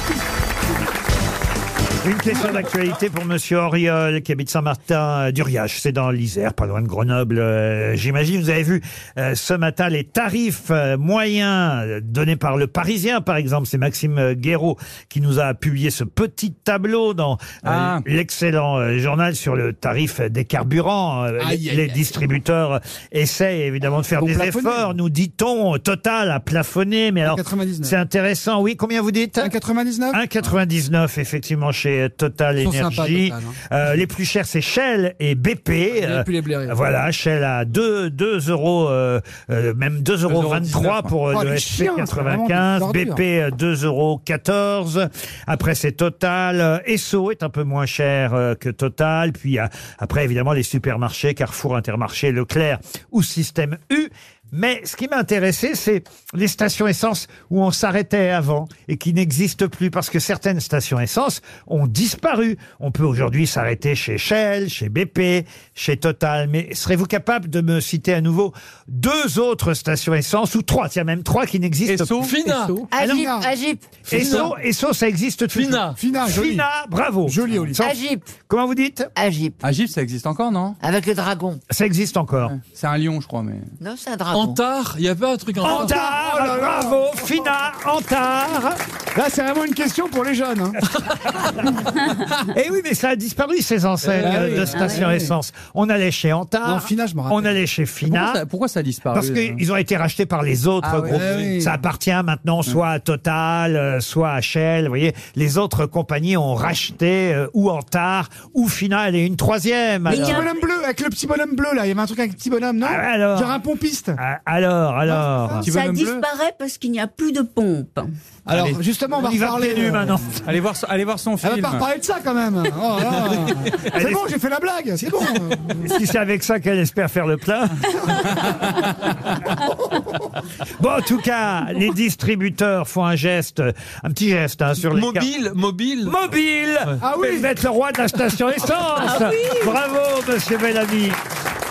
Une question d'actualité pour Monsieur Auriol, qui habite Saint-Martin-Duriage. C'est dans l'Isère, pas loin de Grenoble, euh, j'imagine. Vous avez vu euh, ce matin les tarifs euh, moyens euh, donnés par le Parisien, par exemple. C'est Maxime euh, Guéraud qui nous a publié ce petit tableau dans euh, Ah. l'excellent euh, journal sur le tarif des carburants. Euh, Aïe, les aïe, les aïe. distributeurs euh, essaient évidemment de faire Pour des plafonner. efforts, nous dit-on, total à plafonner. Mais alors, 99. c'est intéressant. Oui, combien vous dites 1,99 1,99 effectivement chez euh, Total Ils sont sympas, Énergie. Total, hein. Ah, Euh, les plus chers, c'est Shell et BP. Euh, plus les blairer. voilà, Shell à 2, 2 euros, euh, euh, même 2,23 euros 23 pour euh, Oh, le les chiens, c'est vraiment SP95. des BP, euh, 2,14 euros. Après, c'est Total. Euh, Esso est un peu moins cher euh, que Total. Puis euh, après, évidemment, les supermarchés, Carrefour, Intermarché, Leclerc ou Système U. Mais ce qui m'a intéressé, c'est les stations essence où on s'arrêtait avant et qui n'existent plus parce que certaines stations essence ont disparu. On peut aujourd'hui s'arrêter chez Shell, chez BP, chez Total. Mais serez-vous capable de me citer à nouveau deux autres stations essence ou trois, tiens même trois qui n'existent Esso, plus Fina. Esso. Ah non. Agip, Agip. Esso, Esso, ça existe toujours. Fina. Fina, joli. Fina, bravo. Joli, Agip. Comment vous dites Agip. Agip, ça existe encore, non Avec le dragon. Ça existe encore. C'est un lion, je crois, mais. Non, c'est un dragon. Antar, il y avait un truc en Antar, oh, Oh bravo, Ah, Fina, Antar. Là, c'est vraiment une question pour les jeunes. hein. Eh oui, mais ça a disparu, ces enseignes Ah euh, oui. de stations Ah oui. essence. On allait chez Antar. Non, Fina, je me rappelle. on allait chez Fina. Pourquoi ça, pourquoi ça a disparu Parce euh qu'ils ont été rachetés par les autres Ah oui. groupes. Ah oui. Hum. Ça appartient maintenant soit à Total, euh, soit à Shell. Vous voyez, les autres compagnies ont racheté euh, ou Antar, ou Fina. Elle est une troisième. Mais le petit alors. bonhomme bleu, avec le petit bonhomme bleu, là, il y avait un truc avec le petit bonhomme, non Ah, alors. Genre un pompiste. Ah, Alors, alors. Ça disparaît parce qu'il n'y a plus de pompe. Alors, Allez. justement, on va Il va reparler. pieds nus, euh, maintenant. allez, voir, allez voir son Elle va film. pas reparler de ça quand même. Oh, là, Ah. là. Elle c'est bon, j'ai fait la blague. C'est bon. Si c'est avec ça qu'elle espère faire le plein. bon, en tout cas, les distributeurs font un geste, un petit geste hein, sur les car- Mobile, mobile. Mobile Ah oui. Ah Mais Vous êtes le roi de la station essence Ah Bravo, monsieur Bellamy